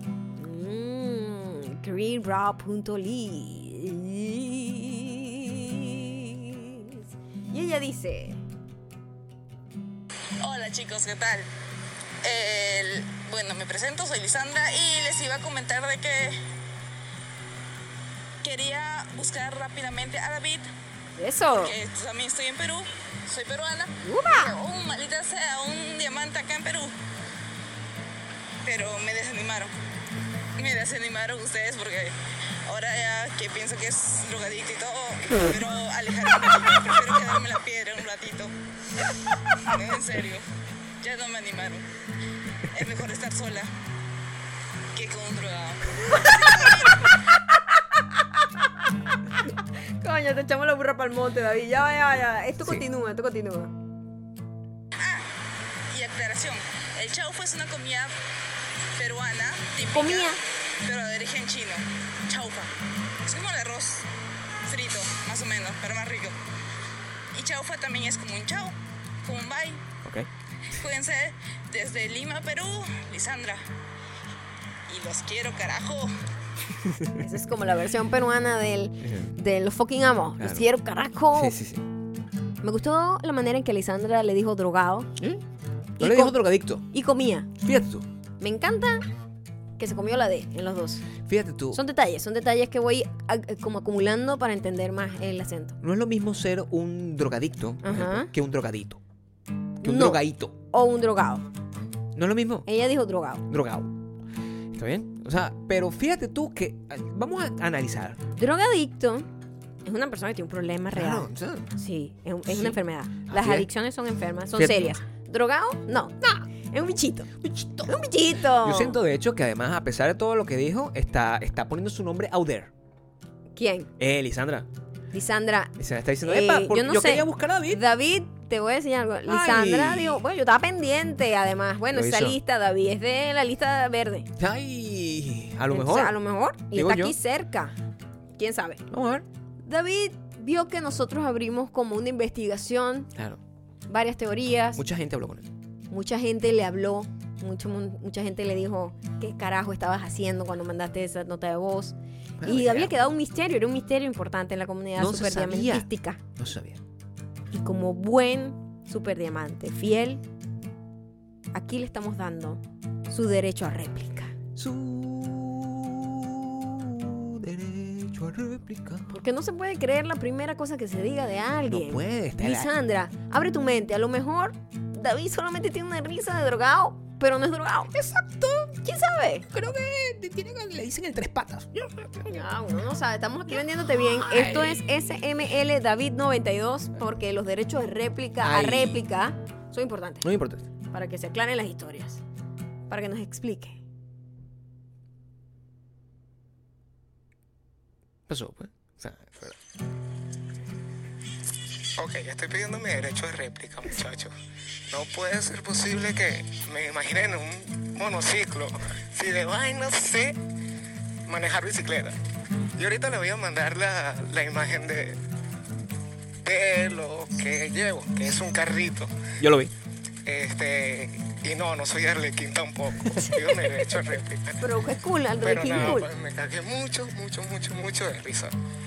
Mm, greenraw.lis. Y ella dice, Hola chicos, ¿qué tal? El- bueno, me presento, soy Lisandra y les iba a comentar de que quería buscar rápidamente a David, eso. que también estoy en Perú, soy peruana. ¡Upa! Un Oh, maldita sea, un diamante acá en Perú. Pero me desanimaron. Me desanimaron ustedes porque ahora ya que pienso que es drogadicto y todo, prefiero alejarme, prefiero quedarme en la piedra un ratito. No, en serio. Ya no me animaron. Es mejor estar sola que con un drogado. Coño, te echamos la burra para el monte, David. Ya, va, ya, va, ya. va. Esto Sí. continúa, esto continúa. Y aclaración, el chau fue una comida peruana, típica, Comida. pero de origen chino. Chaufa. Es como el arroz frito, más o menos, pero más rico. Y chaufa también es como un chau, como un bye. Ok. Cuídense desde Lima, Perú, Lisandra. Y los quiero, carajo. Esa es como la versión peruana del, Sí, del fucking amo. Claro. Los quiero, carajo. sí, sí. Me gustó la manera en que Lisandra le dijo drogado ¿Eh? No Y le dijo con- drogadicto. y comía. Fíjate tú. Me encanta que se comió la D en los dos. Fíjate tú. Son detalles, son detalles que voy ac- como acumulando para entender más el acento. No es lo mismo ser un drogadicto por Ajá. ejemplo, que un drogadito. Que un No. drogadito. O un drogado. No es lo mismo. Ella dijo drogado. Drogado. ¿Está bien? O sea, pero fíjate tú que. ah, Vamos a analizar. Drogadicto es una persona que tiene un problema Claro, real. o sea, Sí, es, un- es Sí. una enfermedad. Las es. adicciones son enfermas, son Cierto. serias. ¿Drogado? No. No. Es un bichito. bichito. Es un bichito. Yo siento de hecho que además, a pesar de todo lo que dijo, está, está poniendo su nombre out there. ¿Quién? Eh, Lisandra. Lisandra. Lisandra está diciendo, Eh, epa, yo por- yo, no sé. quería buscar a David. David, te voy a decir algo. Lisandra dijo, bueno, yo estaba pendiente además. Bueno, Lo esa hizo. lista, David, es de la lista verde. Ay, a lo Entonces, mejor. a lo mejor. Y Digo está yo. aquí cerca. ¿Quién sabe? Vamos a ver. David vio que nosotros abrimos como una investigación, Claro. varias teorías. Mucha gente habló con él. mucha gente le habló. Mucho, mu- mucha gente le dijo, ¿qué carajo estabas haciendo cuando mandaste esa nota de voz? Bueno, y ya. había quedado un misterio, era un misterio importante en la comunidad No se superdiamantística. No se sabía. Y como buen superdiamante fiel, aquí le estamos dando su derecho a réplica. Su derecho a réplica. Porque no se puede creer la primera cosa que se diga de alguien. No puede estar. Lisandra, abre tu mente. A lo mejor David solamente tiene una risa de drogado, pero no es drogado. Exacto. ¿Quién sabe? Creo que tiene, le dicen el tres patas. Ah, uno no sabe. Estamos aquí vendiéndote bien. Esto es SML David 92 porque los derechos de réplica Ay. a réplica son importantes No importa. para que se aclaren las historias, para que nos explique. Pasó, pues. O sea, fue- Ok, ya estoy pidiendo mi derecho de réplica, muchachos. No puede ser posible que me imaginen en un monociclo. Si de vaina sé manejar bicicleta. Y ahorita le voy a mandar la, la imagen de, de lo que llevo, que es un carrito. Yo lo vi. Este, y no, no soy Arlequín tampoco. Yo me he hecho a réplica. Pero es cool, Aldo, Pero qué nada, cool. pues, me cagué mucho, mucho, mucho, mucho de risa.